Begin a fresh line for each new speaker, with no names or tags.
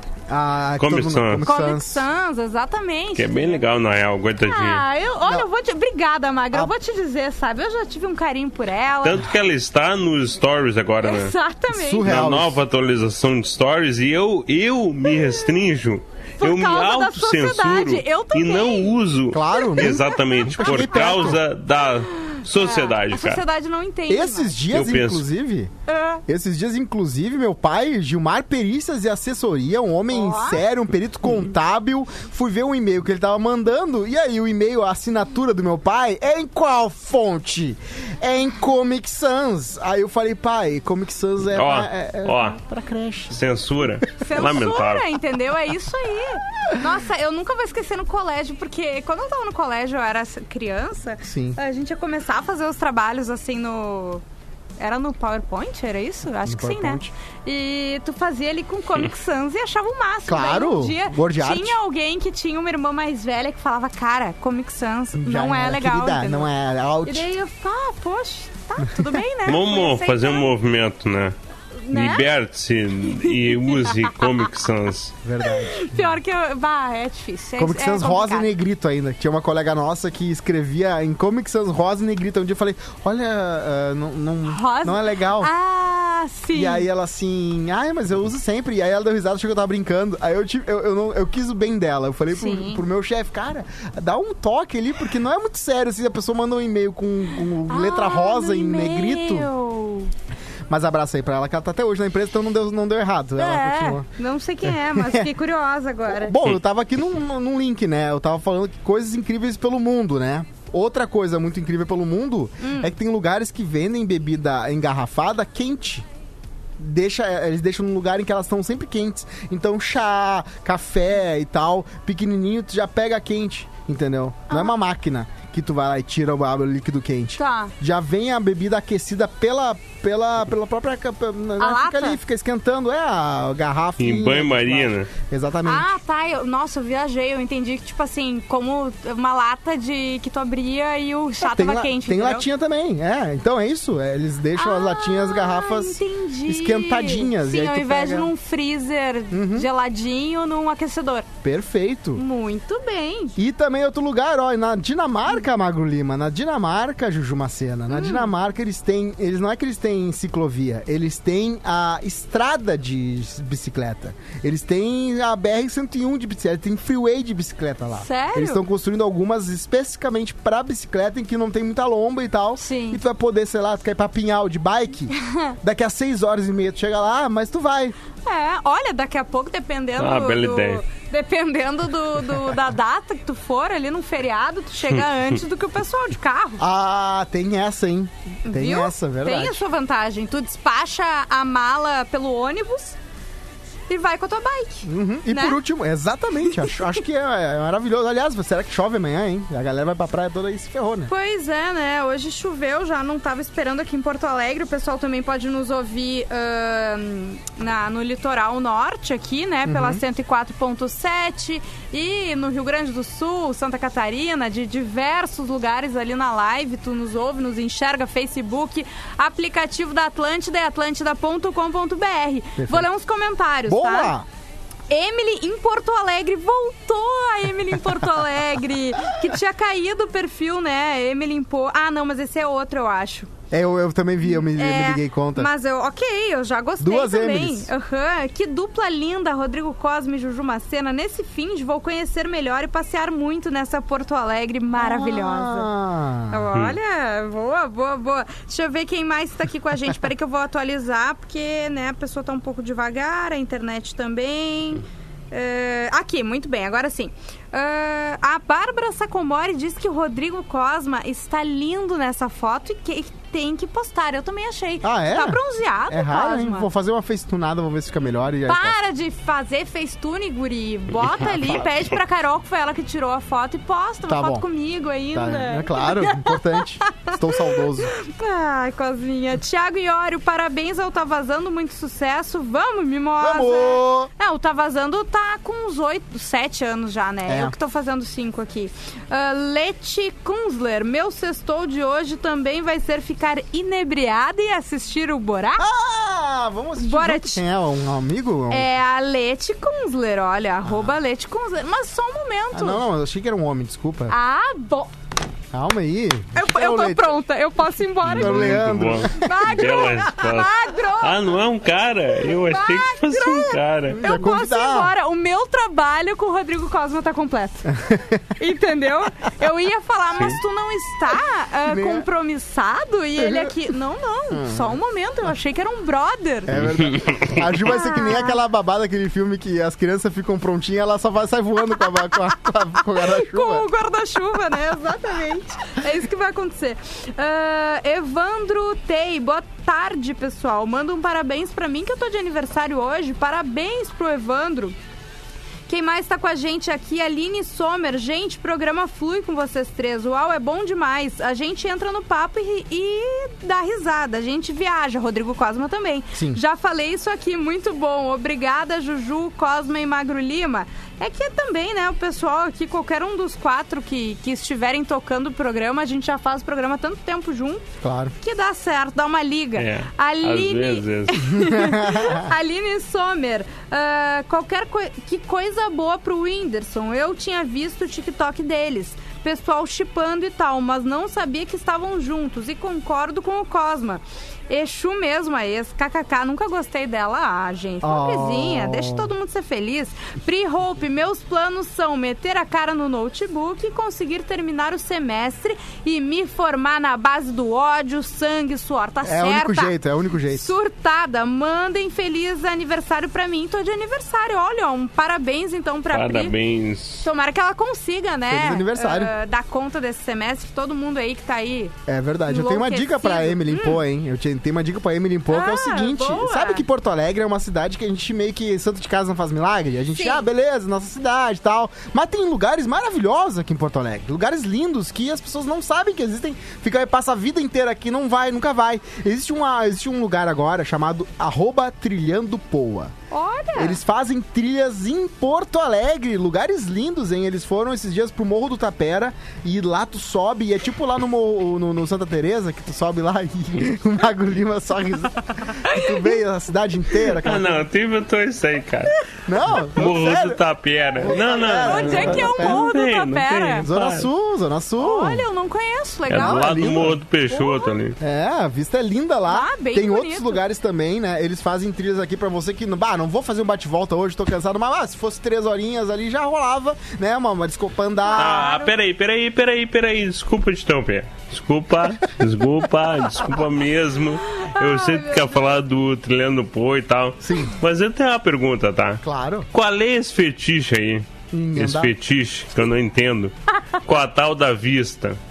Ah, que
Comic
todo
Sans.
mundo-
Comic
Sans.
Sans, exatamente.
Que é bem legal, na real, coitadinha.
Ah, eu, olha, eu vou te. Obrigada, Magra. Eu
Ah.
vou te dizer, sabe? Eu já tive um carinho por ela.
Tanto que ela está nos stories agora, né?
Exatamente.
Surreal.
na
Real.
nova atualização de stories e eu, eu me restrinjo.
Por
eu me
causa da
autocensuro
sociedade, eu
e
também.
não uso.
Claro, né?
Exatamente, por
cheguei perto.
causa da sociedade,
É, A
cara.
sociedade não entende.
Esses dias,
Eu penso.
inclusive,
mano.
Esses dias, inclusive, meu pai, Gilmar Perícias e Assessoria, um homem
Ó.
sério, um perito contábil, fui ver um e-mail que ele tava mandando, e aí o e-mail, a assinatura do meu pai, é em qual fonte? É em Comic Sans. Aí eu falei, pai, Comic Sans é,
Ó,
pra, é- é
ó.
pra creche.
Censura.
Censura,
Lamentável.
é um entendeu? É isso aí. Nossa, eu nunca vou esquecer no colégio, porque quando eu tava no colégio, eu era criança,
Sim.
a gente ia começar a fazer os trabalhos assim no. Era no PowerPoint? Era isso? Acho que sim,
PowerPoint.
né? E tu fazia ali com Comic Sans e achava o máximo.
Claro,
Daí, um dia,
Word Art.
tinha alguém que tinha uma irmã mais velha que falava, cara, Comic Sans
Já
não é legal.
Querida,
entendeu?
não é
E
out.
daí eu falo, ah, poxa, tá, tudo bem, né?
Vamos
Fui
fazer um
aceitando,
movimento, né?
né?
Liberte-se e use Comic Sans.
Verdade.
Pior que eu. Bah, é difícil. é-
Comic
é
Sans rosa e
complicado.
negrito ainda. Tinha uma colega nossa que escrevia em Comic Sans rosa e negrito. Um dia eu falei, olha, ah, não, não,
Rosa?
não é legal.
Ah, sim.
E aí ela assim, ai, mas eu uso sempre. E aí ela deu risada, achou que eu tava brincando. Aí eu, tive, eu, eu, não, eu quis o bem dela. Eu falei pro,
Sim.
pro meu chefe, cara, dá um toque ali, porque não é muito sério assim. A pessoa manda um e-mail com, com
Ah,
letra rosa
no
em
e-mail.
negrito. Mas abraço aí pra ela, que ela tá até hoje na empresa, então não deu, não deu errado. Ela
É,
continuou.
não sei quem é, mas fiquei curiosa agora.
Bom, eu tava aqui num, num- num link, né? Eu tava falando que coisas incríveis pelo mundo, né? Outra coisa muito incrível pelo mundo
Hum.
é que tem lugares que vendem bebida engarrafada quente. Deixa, eles deixam num lugar em que elas estão sempre quentes. Então, chá, café e tal, pequenininho, tu já pega quente, entendeu? Não é uma máquina que tu vai lá e tira o, o líquido quente.
Ah. Tá.
Já vem a bebida aquecida pela, pela, pela própria. ca- pe- né,
lata?
fica ali, fica esquentando, é a garrafa.
Em banho-maria, né?
Exatamente.
Ah, tá. eu- nossa, eu viajei. Eu entendi que, tipo assim, como uma lata de que tu abria e o chá
Tem,
tava
la-
quente.
tem
entendeu?
latinha também, é. Então é isso. é, eles deixam as latinhas, as
Ah,
garrafas
entendi.
esquentadinhas.
Sim,
e aí
ao
tu
invés
pega... Uhum.
de num freezer geladinho, num aquecedor.
Perfeito.
Muito bem.
E também outro lugar, ó, na Dinamarca, Magro Lima, na Dinamarca, Juju Macena,
Hum.
na Dinamarca eles têm, eles não é que eles têm ciclovia, eles têm a estrada de bicicleta. Eles têm a BR-101 de bicicleta, tem freeway de bicicleta lá.
Sério?
Eles estão construindo algumas especificamente pra bicicleta, em que não tem muita lomba e tal.
Sim.
E tu vai poder, sei lá, tu quer ir pra Pinhal de bike, daqui a 6 horas e meia tu chega lá, "Ah, mas tu vai.
É, olha, daqui a pouco, dependendo.
Ah,
do,
bela ideia.
Dependendo do, do- da data que tu for ali num feriado, tu chega antes do que o pessoal de carro.
Ah, tem essa, hein? Tem
viu?
essa, é verdade.
Tem a sua vantagem. Tu despacha a mala pelo ônibus e vai com a tua bike.
Uhum. E
Né?
por último, exatamente, acho, acho que é, é maravilhoso. Aliás, será que chove amanhã, hein? A galera vai pra praia toda e se ferrou, né?
Pois é, né? Hoje choveu, já não tava esperando aqui em Porto Alegre. O pessoal também pode nos ouvir ahn, na, no litoral norte aqui, né? Pela 104.7 e no Rio Grande do Sul, Santa Catarina, de diversos lugares ali na live. Tu nos ouve, nos enxerga, Facebook, aplicativo da Atlântida é atlântida.com.br. Vou ler uns comentários, tá?
Boa!
Emily em Porto Alegre voltou a Emily em Porto Alegre que tinha caído o perfil né Emily em Po ah não mas esse é outro eu acho
É, eu, eu também vi, eu me, me
É,
liguei conta.
Mas eu, ok, eu já gostei
Duas
também.
Emily's.
Aham, Que dupla linda, Rodrigo Cosme e Juju Macena. Nesse fim de vou conhecer melhor e passear muito nessa Porto Alegre maravilhosa.
Ah.
Olha, boa, boa, boa. Deixa eu ver quem mais tá aqui com a gente. Peraí que eu vou atualizar, porque né, a pessoa tá um pouco devagar, a internet também. É, aqui, muito bem, agora sim. É, a Bárbara Sacomori diz que o Rodrigo Cosma está lindo nessa foto e que tem que postar. Eu também achei.
Ah, é?
Tá bronzeado,
É raro, hein?
Cosma.
Vou fazer uma facetunada, vou ver se fica melhor e aí tá, posso.
Para de fazer facetune, guri. Bota ali, pede pra Carol, que foi ela que tirou a foto, e posta uma
Tá
foto
bom.
comigo ainda.
Tá, é claro, importante. Estou saudoso.
Ai, Cozinha. Tiago Iório, parabéns ao Tá Vazando, muito sucesso. Vamos, mimosa!
Vamos!
É, o Tá Vazando tá com uns 8, 7 anos já, né?
É.
Eu que tô fazendo 5 aqui. Ah, Leti Kunzler, meu sextou de hoje também vai ser ficar inebriada e assistir o Borá?
Ah, vamos assistir
Bora,
junto.
ti-
Quem é? Um amigo? Um-
É a Leti Kunzler, olha, arroba Leti Kunzler. Mas só um
Ah,
momento.
não, não, eu achei que era um homem, desculpa.
Ah, bom.
Calma aí.
Eu,
Quem é
eu
o
tô
Leite?
pronta, eu posso ir embora.
Não,
gente.
Leandro.
Magro!
Bela resposta.
Magro!
Ah, não é um cara? Eu achei que fosse um cara.
Já
Eu posso ir
convidar.
embora. O meu trabalho com o Rodrigo Cosma tá completo. Entendeu? Eu ia falar, mas tu não está ah,
nem-
compromissado? E ele
Uhum.
aqui. Não, não. Só um momento. Eu achei que era um brother.
Ah. É verdade. A Ju vai ser que nem
Ah.
aquela babada daquele filme que as crianças ficam prontinhas, ela só vai, sai voando com a, com a, com a, com a
Com o
guarda-chuva.
guarda-chuva, né? Exatamente. É isso que vai acontecer. Ah, Evandro Tei, boa tarde, pessoal. Manda um parabéns pra mim que eu tô de aniversário hoje. Parabéns pro Evandro. Quem mais tá com a gente aqui? Aline Sommer. Gente, programa flui com vocês três. Uau, é bom demais. A gente entra no papo e, e dá risada. A gente viaja. Rodrigo Cosma também.
Sim.
Já falei isso aqui. Muito bom. Obrigada, Juju, Cosma e Magro Lima. É que também, né, o pessoal aqui, qualquer um dos quatro que, que estiverem tocando o programa, a gente já faz o programa há tanto tempo junto
Claro.
que dá certo, dá uma liga.
É, às
Aline,
vezes.
Aline Sommer, ah, qualquer coi- que coisa boa pro Whindersson. Eu tinha visto o TikTok deles. Pessoal chipando e tal, mas não sabia que estavam juntos. E concordo com o Cosma. Exu mesmo a ex, kkk, nunca gostei dela. Ah, gente, pobrezinha,
Oh.
deixa todo mundo ser feliz. Pri Hope, meus planos são meter a cara no notebook, conseguir terminar o semestre e me formar na base do ódio, sangue, suor. Tá
É o único
certa.
jeito, é o único jeito.
Surtada, mandem feliz aniversário pra mim. Tô de aniversário, olha, ó, um parabéns então pra Pri.
Parabéns.
Tomara que ela consiga, né?
Feliz aniversário.
ah, dar conta desse semestre, todo mundo aí que tá aí.
É verdade. Eu tenho uma dica
Enlouquecido.
pra
Hum.
Emily Impô, hein? Eu te- tenho uma dica pra Emily Impô, que é
Ah,
o seguinte:
boa.
sabe que Porto Alegre é uma cidade que a gente meio que santo de casa não faz milagre? A gente,
Sim.
ah, beleza, nossa cidade e tal. Mas tem lugares maravilhosos aqui em Porto Alegre. Lugares lindos que as pessoas não sabem que existem. Fica, passa a vida inteira aqui, não vai, nunca vai. Existe, uma, existe um lugar agora chamado arroba Trilhando Poa.
É.
Olha!
Eles fazem trilhas em Porto Alegre, lugares lindos, hein? Eles foram esses dias pro Morro do Tapera e lá tu sobe, e é tipo lá no, Morro- no, no Santa Teresa que tu sobe lá e o Mago Lima só ris- e tu vê a cidade inteira.
Ah,
Aquela...
não, tu inventou isso aí, cara.
Não, não,
Morro
sério.
do Tapera. Não, não, não.
Onde é que é o
Não
morro do
tem, não
Tapera?
tem,
Zona
para.
Sul, Zona Sul.
Olha, eu não conheço,
É do
legal.
lado do
lindo.
Morro do Peixoto ali.
É, a vista é linda lá.
Ah, bem
Tem
bonito.
outros lugares também, né? Eles fazem trilhas aqui pra você que, bah, não vou fazer um bate-volta hoje, tô cansado, mas ah, se fosse três horinhas ali já rolava, né? Uma, uma desculpa andar.
Ah, peraí, peraí, peraí, peraí. Desculpa te interromper. Desculpa, desculpa, desculpa mesmo. Eu sei que tu quer falar do Trilhando Pô e tal.
Sim.
Mas eu tenho uma pergunta, tá?
Claro.
Qual é esse fetiche aí?
Hum,
Esse
andar.
fetiche que eu não entendo. Com a tal da vista.